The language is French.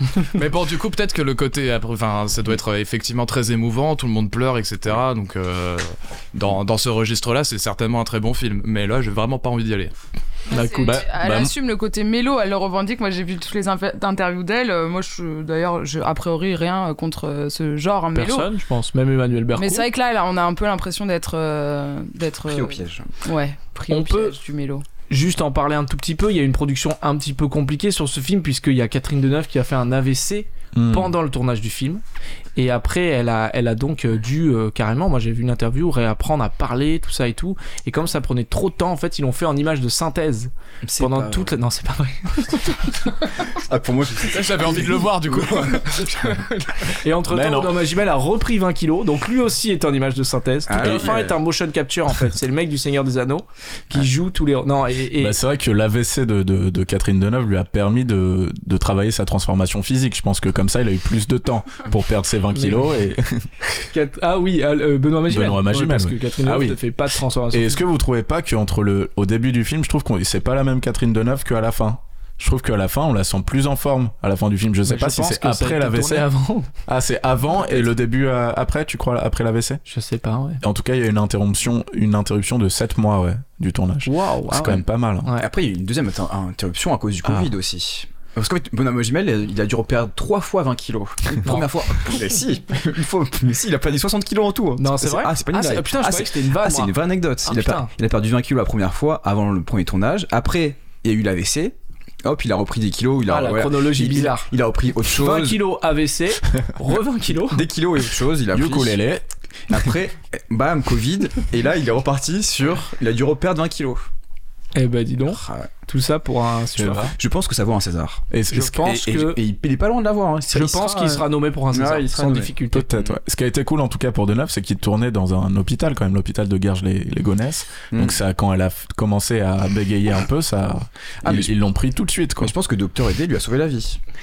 Mais bon, du coup, peut-être que le côté. après- Enfin, ça doit être euh, effectivement très émouvant, tout le monde pleure, etc. Donc, euh, dans, dans ce registre-là, c'est certainement un très bon film. Mais là, j'ai vraiment pas envie d'y aller. Bah, C'est- cool. Bah, elle bah, assume le côté mélo, elle le revendique. Moi, j'ai vu toutes les inf- interviews d'elle. Euh, Moi, je, d'ailleurs, je, a priori, rien euh, contre euh, ce genre hein, mélo. Personne, je pense. Même Emmanuel Berco. Mais c'est vrai que là, là, on a un peu l'impression d'être. euh, d'être Pris au euh, piège. Ouais, pris On au peut- piège du mélo. Juste en parler un tout petit peu, il y a une production un petit peu compliquée sur ce film, puisqu'il y a Catherine Deneuve qui a fait un AVC Hmm. pendant le tournage du film. Et après, elle a, elle a donc euh, dû euh, carrément, moi j'ai vu une interview, réapprendre à parler, tout ça et tout. Et comme ça prenait trop de temps, en fait, ils l'ont fait en images de synthèse. Pendant toute la. Non, c'est pas vrai. Ah, pour moi, je J'avais envie de le voir, du coup. Et entre Mais temps, non. Benoît Magimel a repris 20 kilos, donc lui aussi est en image de synthèse. Toute Ah la oui. fin est un motion capture en fait. C'est le mec du Seigneur des Anneaux qui joue tous les. Non, et. et- Bah, c'est vrai que l'AVC de, de, de Catherine Deneuve lui a permis de, de travailler sa transformation physique. Je pense que comme ça, il a eu plus de temps pour perdre ses 20 kilos. Et, Cat- Ah oui, euh, Benoît Magimel. Benoît Magimel, parce que oui. Catherine Ah Deneuve oui. ne fait pas de transformation. et est-ce que vous trouvez pas qu'entre le, au début du film, je trouve qu'on, c'est pas la même Catherine Deneuve qu'à la fin? je trouve qu'à la fin, on la sent plus en forme à la fin du film. Je sais Mais pas je si pense c'est que ça a après été la tourné WC. avant. Ah, c'est avant et le début euh, après, tu crois, après la WC Je sais pas, ouais. En tout cas, il y a une interruption, une interruption de 7 mois ouais, du tournage. Waouh, c'est quand même pas mal. hein. Ouais. Après, il y a eu une deuxième inter- interruption à cause du Ah. Covid aussi. Parce qu'en fait, Bonhomme Jumel, il a dû perdre trois fois 20 kilos. Une première fois. Mais si, une fois, mais si, il a perdu 60 kilos en tout. hein. Non, c'est vrai Ah, c'est pas une Ah, c'est- blague. ah, putain, je Ah, croyais que c'était une vanne. Ah, c'est moi. une vraie anecdote. Ah, il, a per- putain. il a perdu 20 kilos la première fois avant le premier tournage. Après, il y a eu l'AVC. Hop, il a repris des kilos. Il a, Ah, la voilà. chronologie Il- il- bizarre. Il a repris autre 20 chose. kilos AVC, re 20 kilos. Des kilos et autre chose. Il a pris. Ukulélé. Après, bam, Covid. Et là, il est reparti sur. Il a dû reperdre 20 kilos. Ah, Eh ben, dis donc, tout ça pour un Tu vois. Je pense que ça vaut un César. Et, Je ce- pense et, et- que. et il il est pas loin de l'avoir. hein. Je Il pense qu'il sera nommé pour un César, Ouais, il sera sans nommé. difficulté. Peut-être, ouais. Ce qui a été cool en tout cas pour Deneuve, c'est qu'il tournait dans un hôpital quand même, l'hôpital de Garges-les-Gonesse. Hmm. Mm. Donc ça, quand elle a f- commencé à bégayer un peu, ça, Ah, mais ils je- ils l'ont pris tout de suite. Quoi. Mais euh, je pense que Docteur Edé lui a sauvé la vie.